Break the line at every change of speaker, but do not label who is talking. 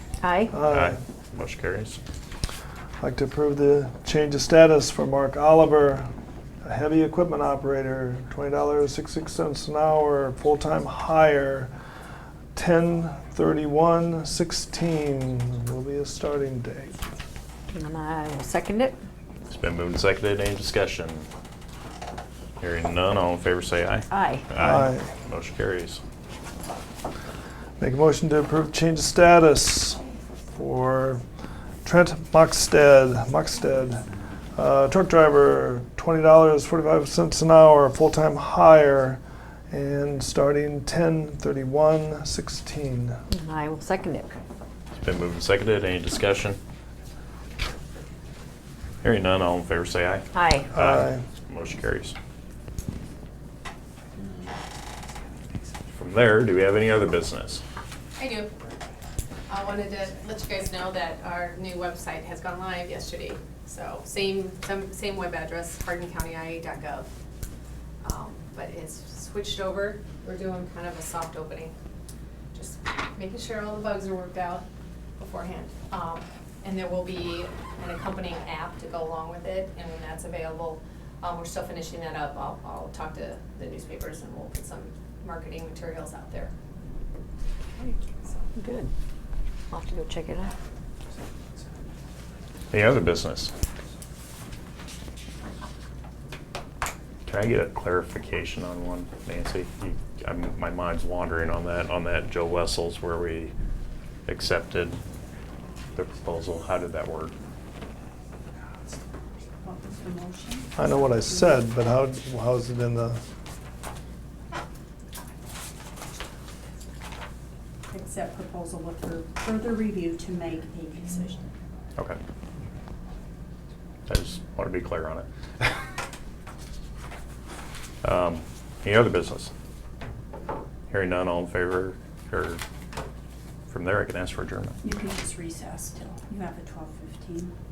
Aye.
Uh,
Aye. Motion carries.
I'd like to approve the change of status for Mark Oliver, a heavy equipment operator, twenty dollars sixty-six cents an hour, full-time hire, ten thirty-one sixteen will be his starting date.
And I will second it.
It's been moved and seconded. Any discussion? Hearing none, all in favor say aye.
Aye.
Aye.
Motion carries.
Make a motion to approve change of status for Trent Moxted, Moxted, uh, truck driver, twenty dollars forty-five cents an hour, full-time hire, and starting ten thirty-one sixteen.
And I will second it.
It's been moved and seconded. Any discussion? Hearing none, all in favor say aye.
Aye.
Aye.
Motion carries. From there, do we have any other business?
I do. I wanted to let you guys know that our new website has gone live yesterday. So same, some- same web address, hardincountyia.gov. Um, But it's switched over. We're doing kind of a soft opening. Just making sure all the bugs are worked out beforehand. Um, And there will be an accompanying app to go along with it, and when that's available, um, we're still finishing that up. I'll, I'll talk to the newspapers and we'll put some marketing materials out there. So.
Good. I'll have to go check it out.
Any other business? Can I get a clarification on one, Nancy? You- I'm- My mind's wandering on that, on that Joe Wessels where we accepted the proposal. How did that work?
What was the motion?
I know what I said, but how, how is it in the,
Accept proposal with fur- further review to make a decision.
Okay. I just want to be clear on it. Um, Any other business? Hearing none, all in favor, or from there, I can ask for adjournment.
You can just recess till, you have a twelve fifteen.